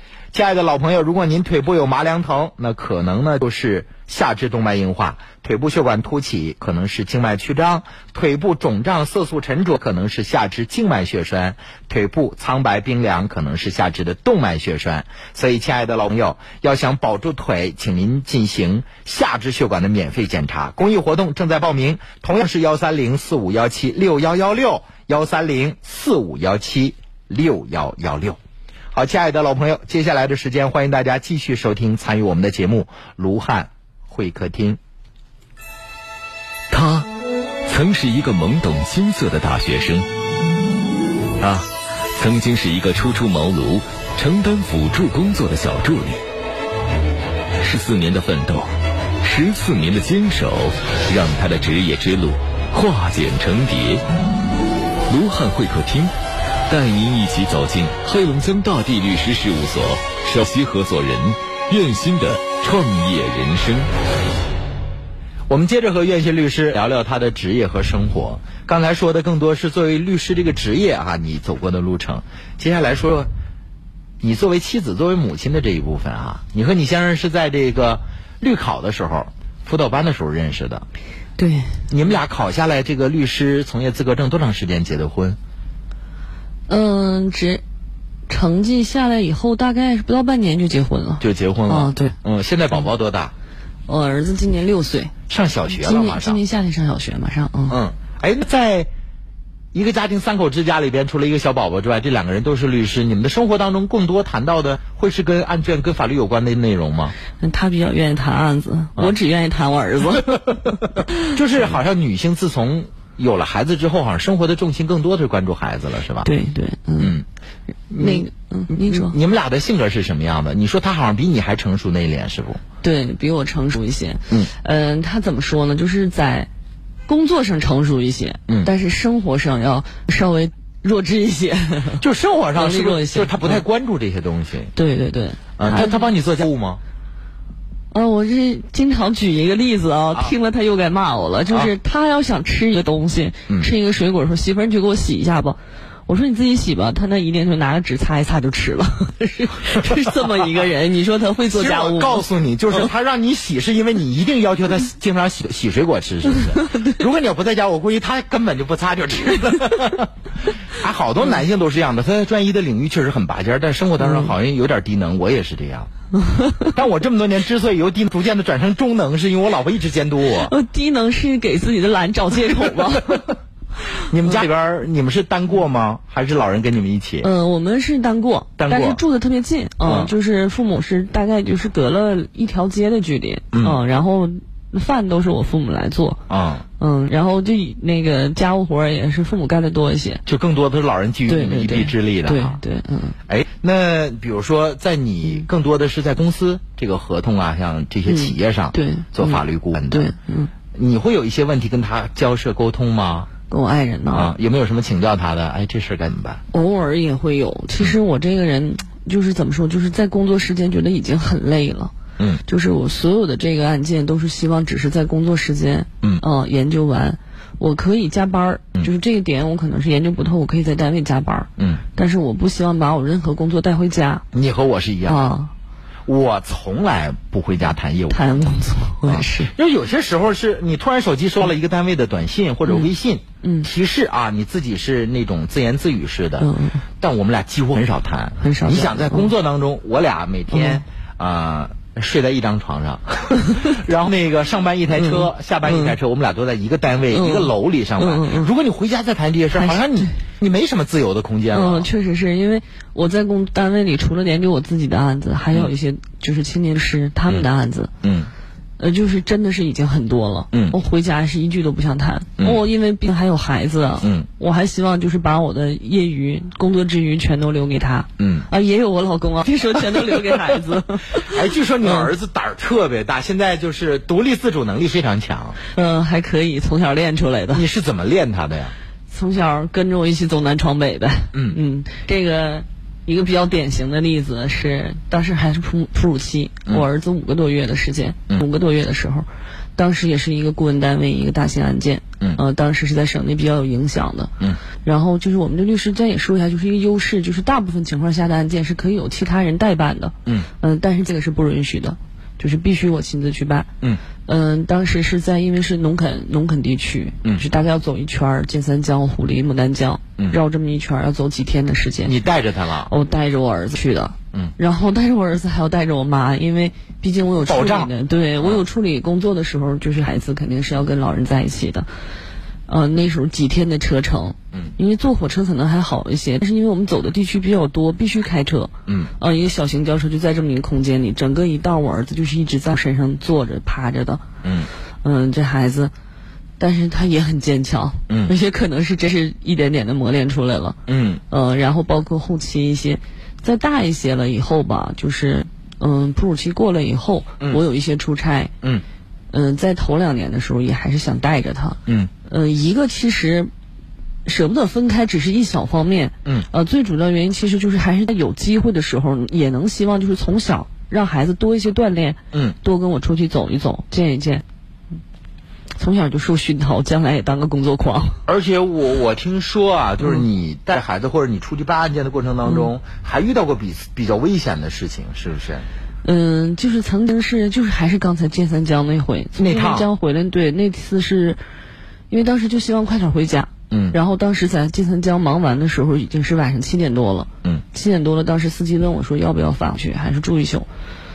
亲爱的老朋友，如果您腿部有麻凉疼，那可能呢就是下肢动脉硬化；腿部血管凸起可能是静脉曲张；腿部肿胀、色素沉着可能是下肢静脉血栓；腿部苍白冰凉可能是下肢的动脉血栓。所以，亲爱的老朋友，要想保住腿，请您进行下肢血管的免费检查。公益活动正在报名，同样是幺三零四五幺七六幺幺六，幺三零四五幺七六幺幺六。好，亲爱的老朋友，接下来的时间，欢迎大家继续收听参与我们的节目《卢汉会客厅》。他曾是一个懵懂青涩的大学生，他曾经是一个初出茅庐、承担辅助工作的小助理。十四年的奋斗，十四年的坚守，让他的职业之路化茧成蝶。卢汉会客厅。带您一起走进黑龙江大地律师事务所首席合伙人苑鑫的创业人生。我们接着和苑鑫律师聊聊他的职业和生活。刚才说的更多是作为律师这个职业啊，你走过的路程。接下来说说你作为妻子、作为母亲的这一部分啊。你和你先生是在这个律考的时候、辅导班的时候认识的。对。你们俩考下来这个律师从业资格证多长时间结的婚？嗯，只成绩下来以后，大概是不到半年就结婚了，就结婚了。啊，对，嗯，现在宝宝多大？我儿子今年六岁，上小学今了，年马今上。年夏天上小学，马上，嗯嗯，哎，那在一个家庭三口之家里边，除了一个小宝宝之外，这两个人都是律师。你们的生活当中更多谈到的会是跟案卷、跟法律有关的内容吗？嗯，他比较愿意谈案嗯子，我只愿意谈我儿 子。就是好像女性自从有了孩子之后，好像生活的重心更多的是关注孩子了，是吧？对对，嗯，那个，嗯，您说，你们俩的性格是什么样的？你说他好像比你还成熟内敛，是不？对比我成熟一些，嗯嗯，他怎么说呢？就是在工作上成熟一些，嗯但是生活上要稍微弱智一些。就生活上是能力不弱是一些就是他不太关注这些东西？ 对对 对，啊，他他帮你做家务吗？呃，我是经常举一个例子啊，听了他又该骂我了。就是他要想吃一个东西，吃一个水果，说媳妇儿，你去给我洗一下吧。我说你自己洗吧，他那一定就拿个纸擦一擦就吃了， 是是这么一个人。你说他会做其实家务嗯我吗？告诉你，就是他让你洗，是因为你一定要求他经常洗洗水果吃，是不 是？如果你要不在家，我估计他根本就不擦就吃了。 还好多男性都是这样的，他在专一的领域确实很拔尖儿，但生活当嗯中好像有点低能，我也是这 样。但我这么多年之所以由低能逐渐 的转成中能，是因为我老婆一直监督我。 呃，低能是给自己的懒找借口吧？你们家里边儿你们是单过吗？还是老人跟你们一起？嗯，我们是单过，单过但是住的特别近，嗯，嗯就是父母是大概就是隔了一条街的距离，嗯然后饭都是我父母来做，啊、嗯，然后就以那个家务活儿也是父母干的多一些，就更多的是老人给予对你们一对臂之力的对哈。对，嗯，哎，那比如说，在你更多的是在公司这个合同啊，像这些企业上，嗯对嗯做法律顾问的，对，嗯，你会有一些问题跟他交涉沟通吗？跟我爱人呢，啊，有没有什么请教他的？哎，这事儿该怎么办？偶尔也会有。其实我这个人就是怎么说，就是在工作时间觉得已经很累了。嗯，就是我所有的这个案件都是希望只是在工作时间，嗯，呃，研究完，我可以加班儿，就是这一点我可能是研究不透，我可以在单位加班儿，嗯，但是我不希望把我任何工作带回家，你和我是一样啊，我从来不回家谈业务，谈工作，我也 是。因为有些时候是你突然手机收了一个单位的短信或者微信，嗯，提示啊，你自己是那种自言自语式的，嗯，但我们俩几乎很少谈，很少你谈嗯想在工作当中，我俩每天啊、呃睡在一张 床上，然后那个上班一台车，下班一台车，我们俩都在一个单位、嗯一个楼里上班。嗯嗯如果你回家再谈这些事儿，好像你你没什么自由的空间了。嗯，确实是因为我在工单位里，除了研究我自己的案子，还有一些就是青年师他们的案子，嗯呃，就是真的是已经很多了。嗯我回家是一句都不想谈。嗯我、因为毕竟还有孩子，啊嗯，我还希望就是把我的业余、工作之余全都留给他。嗯啊，也有我老公啊，别说全都留给孩子。 哎，据说你嗯儿子胆儿特别大，现在就是独立自主能力非常强。嗯，还可以，从小练出来的。你是怎么练他的呀？从小跟着我一起走南闯北呗。嗯嗯，这个一个比较典型的例子是，当时还是哺乳哺乳期，嗯我儿子五个多月的时间，嗯五个多月的时候，当时也是一个顾问单位一个大型案件，嗯呃，当时是在省内比较有影响的，嗯，然后就是我们这律师咱也说一下，就是一个优势，就是大部分情况下的案件是可以有其他人代办的，嗯嗯、但是这个是不允许的，就是必须我亲自去办，嗯嗯，当时是在因为是农垦农垦地区，嗯是大概要走一圈儿，建三江、虎林、牡丹江，嗯绕这么一圈儿要走几天的时间。你带着他了？我带着我儿子去的，嗯然后带着我儿子还要带着我妈，因为毕竟我有处保理障的，对嗯我有处理工作的时候，就是孩子肯定是要跟老人在一起的。呃，那时候几天的车程，嗯，因为坐火车可能还好一些，但是因为我们走的地区比较多，必须开车，嗯呃，一个小型轿车就在这么一个空间里，整个一道我儿子就是一直在我身上坐着趴着的，嗯嗯，这孩子，但是他也很坚强，嗯而且可能是真是一点点的磨练出来了，嗯呃，然后包括后期一些再大一些了以后吧，就是嗯，哺乳期过了以后，嗯我有一些出差，嗯嗯、在头两年的时候也还是想带着他，嗯嗯、一个其实舍不得分开，只是一小方面，嗯呃，最主要原因其实就是还是在有机会的时候，也能希望就是从小让孩子多一些锻炼，嗯多跟我出去走一走，见一见。从小就受熏陶，将来也当个工作狂。而且我我听说啊，就是嗯你带孩子或者你出去办案件的过程当中，还遇到过比比较危险的事情，是不是？嗯，就是曾经是，就是还是刚才建三江那回，从那建趟三江回来，对，那次是，因为当时就希望快点回家，嗯然后当时在建三江忙完的时候，已经是晚上七点多了，嗯七点多了，当时司机问我说要不要返回去，还是住一宿，